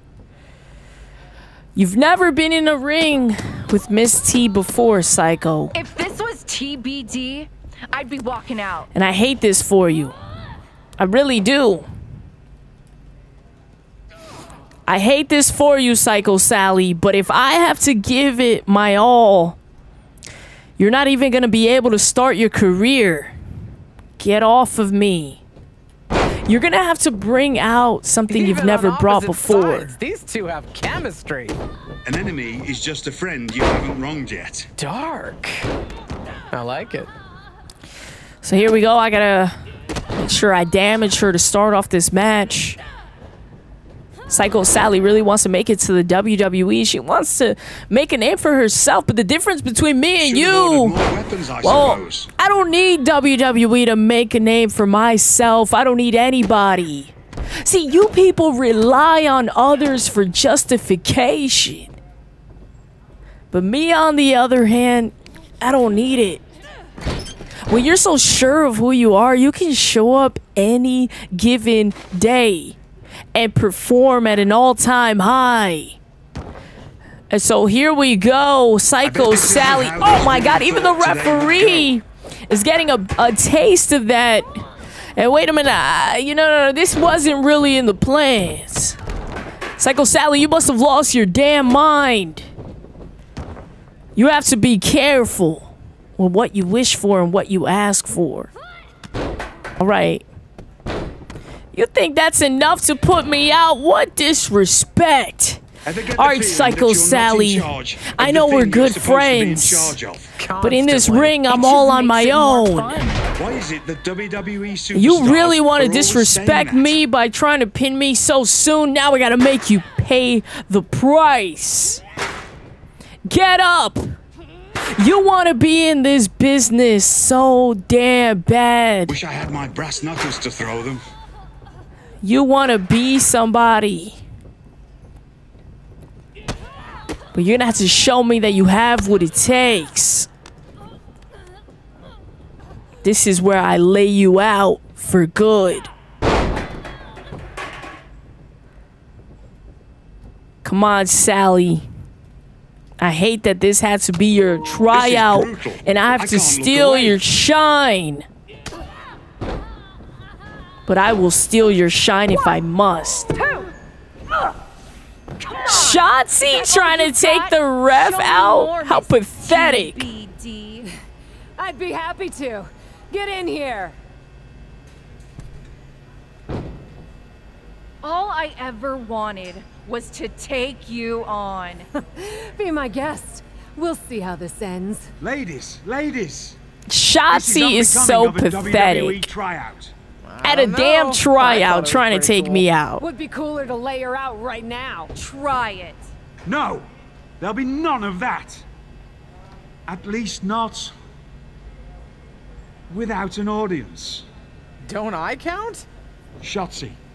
You've never been in a ring with Miss T before, Psycho. If this was TBD, I'd be walking out. And I hate this for you. I really do. I hate this for you, Psycho Sally, but if I have to give it my all, you're not even going to be able to start your career. Get off of me. You're going to have to bring out something you've never brought before. sides, these two have chemistry. An enemy is just a friend you haven't wronged yet. Dark. I like it. So here we go. I gotta make sure I damage her to start off this match. Psycho Sally really wants to make it to the WWE. She wants to make a name for herself, but the difference between me and you. Weapons, I Well, suppose. I don't need WWE to make a name for myself. I don't need anybody. See, you people rely on others for justification. But me, on the other hand, I don't need it. When you're so sure of who you are, you can show up any given day and perform at an all time high. And so here we go, Psycho Sally. Oh my god, even the thought today would referee is getting a, a taste of that. And wait a minute, uh, you know, no, no, this wasn't really in the plans. Psycho Sally, you must have lost your damn mind. You have to be careful with what you wish for and what you ask for. All right. You think that's enough to put me out? What disrespect. I think I get All the right, feeling that Psycho you're not in Sally. I know we're good supposed to be in friends. But in this ring, I'm all on my own. Why is it that WWE You really want to disrespect me by trying to pin me so soon? Now we gotta make you pay the price. Get up! You want to be in this business so damn bad. Wish I had my brass knuckles to throw them. You want to be somebody. But you're gonna have to show me that you have what it takes. This is where I lay you out for good. Come on, Sally. I hate that this had to be your tryout and I have I to steal your shine. But I will steal your shine if I must. Shotzi trying to take the ref out? How pathetic. TBD. I'd be happy to. Get in here. All I ever wanted was to take you on. Be my guest. We'll see how this ends. Ladies, ladies. Shotzi is so pathetic. Tryout. At a damn tryout trying to take me out. Would be cooler to lay her out right now. Try it. No, there'll be none of that. At least not without an audience. Don't I count? Shotzi,